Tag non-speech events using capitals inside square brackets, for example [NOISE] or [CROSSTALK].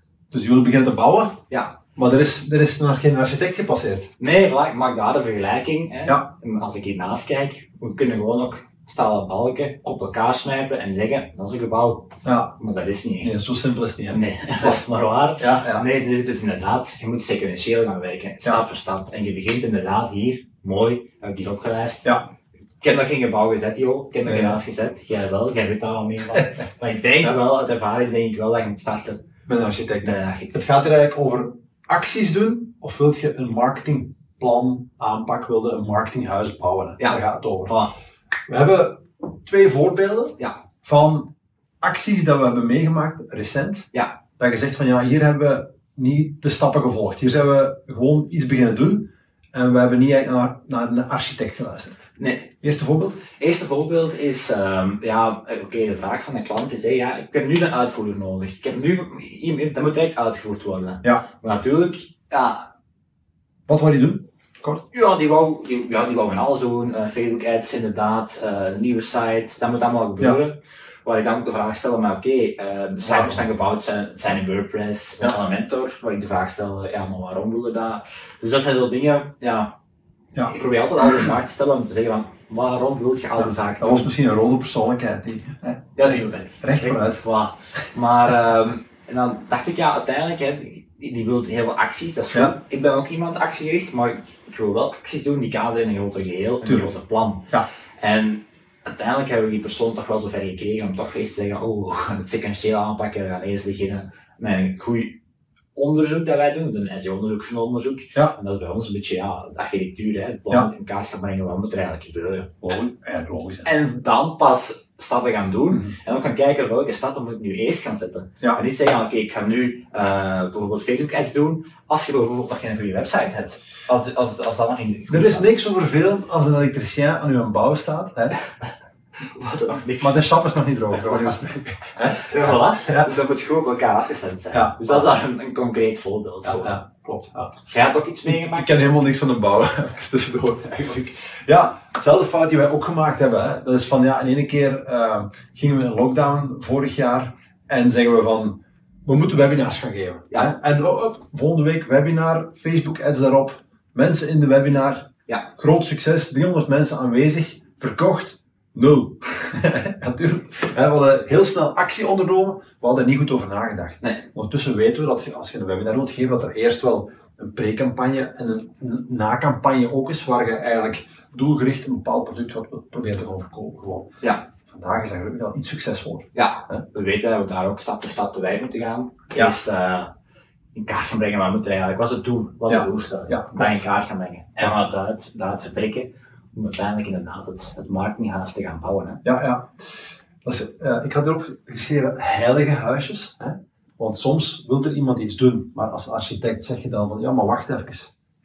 Dus die willen beginnen te bouwen, ja, Maar er is, er is nog geen architect gepasseerd. Nee, voilà, ik maak daar de vergelijking. Hè. Ja. En Als ik hiernaast kijk, we kunnen gewoon ook stalen balken op elkaar smijten en zeggen, dat is een gebouw. Ja. Maar dat is niet echt. Nee, zo simpel is het niet. Hè? Nee, [LAUGHS] dat is maar waar. Ja, ja. Nee, dus, dus inderdaad, je moet sequentieel gaan werken, stap voor stap. En je begint inderdaad hier, mooi, heb ik hier opgelijst. Ja. Ik heb nog geen gebouw gezet, joh. Ik heb nog Nee. geen huis gezet. Jij wel, jij weet daar al [LAUGHS] meer van. maar ik denk Ja. wel, uit ervaring denk ik wel dat je moet starten Met een architect. met een architect. Het gaat hier eigenlijk over acties doen, of wilt je een marketingplan aanpak, wilde een marketinghuis bouwen. Ja. Daar gaat het over. Voilà. We hebben twee voorbeelden Ja. van acties dat we hebben meegemaakt recent. Ja. Dat je zegt van ja, hier hebben we niet de stappen gevolgd. Hier zijn we gewoon iets beginnen doen en we hebben niet eigenlijk naar, naar een architect geluisterd. Nee, Eerste voorbeeld? Eerste voorbeeld is, ehm, ja, oké, de vraag van de klant is, hé, ja, ik heb nu een uitvoerder nodig. Ik heb nu, iemand- dat moet direct uitgevoerd worden. Ja. Maar natuurlijk, ja, Wat wil je doen? Kort. ja, die wou, die, ja, die wou van alles doen. Eh, Facebook ads inderdaad, eh, een nieuwe site, dat moet allemaal gebeuren. Waar ik dan ook de vraag stel, maar oké, eh, de Waarom? sites zijn gebouwd, zijn, zijn in WordPress, met Ja. een mentor. Waar ik de vraag stel, eh, ja, maar waarom doen we dat? Dus dat zijn zo dingen, ja, Ja. ik probeer altijd al de vraag te stellen om te zeggen van, waarom wil je al die zaken Dat was misschien een rode persoonlijkheid. Die, hè, Ja, die wil ik. Recht vooruit. Voilà. Maar ehm, en dan dacht ik, ja, uiteindelijk, hè, die, die wil heel veel acties. Dat is goed. Ja. Ik ben ook iemand actiegericht, maar ik, ik wil wel acties doen die kaderen in een groter geheel, in een Tuurlijk. groter plan. Ja. En uiteindelijk hebben we die persoon toch wel zover gekregen om toch eens te zeggen, oh, we gaan het sequentieel aanpakken, we gaan eerst beginnen met een goed onderzoek dat wij doen, een SEO-onderzoek van onderzoek. Ja. En dat is bij ons een beetje, ja, de architectuur, hè, het plan in kaart gaan brengen, wat moet er eigenlijk gebeuren. Ja, logisch. hè. En dan pas stappen gaan doen. Mhm. En ook gaan kijken welke stappen moet ik nu eerst gaan zetten. Ja. En niet zeggen, oké, ik ga nu eh, bijvoorbeeld Facebook ads doen. Als je bijvoorbeeld nog geen goede website hebt. Als, als, als dat nog niet Er is niks zo vervelend als een elektricien aan uw bouw staat, hè? Wat er nog niks. maar de sap is nog niet droog. volgens mij. ja, voilà. Ja. Dus dat moet gewoon op elkaar afgestemd zijn. Ja. Dus dat is daar een, een concreet voorbeeld Ja, voor. ja, klopt. ja. Jij hebt ook iets Ik meegemaakt? ken helemaal niks van een bouw, [LAUGHS] even tussendoor eigenlijk. Ja, dezelfde fout die wij ook gemaakt hebben. Hè. Dat is van, ja, in ene keer eh, gingen we in lockdown vorig jaar en zeggen we van, we moeten webinars gaan geven. Ja. hè. En oh, oh, volgende week webinar, Facebook ads daarop, mensen in de webinar, Ja. groot succes, 300 mensen aanwezig, verkocht, nul. [LAUGHS] Natuurlijk, hè, we hadden heel snel actie ondernomen, we hadden er niet goed over nagedacht. Nee. Ondertussen weten we dat je, als je een webinar wilt geven, dat er eerst wel een pre-campagne en een n- na-campagne ook is, waar je eigenlijk doelgericht een bepaald product wat wilt proberen te gaan verkopen. Gewoon. Ja. Vandaag is dat gelukkig al iets succesvoller. Ja, we weten dat we daar ook stap voor stap te wij moeten gaan. Ja. Eerst eh, in kaart gaan brengen, waar moeten we eigenlijk, wat is het doel, wat is Ja. het doelstelling. Ja, Dat in kaart gaan brengen. En vanuit daaruit, daaruit vertrekken, om uiteindelijk inderdaad het, het marketinghuis te gaan bouwen. Hè. Ja, ja. Dat is, eh, ik had erop geschreven heilige huisjes. Hè? Want soms wil er iemand iets doen, maar als architect zeg je dan van ja, maar wacht even.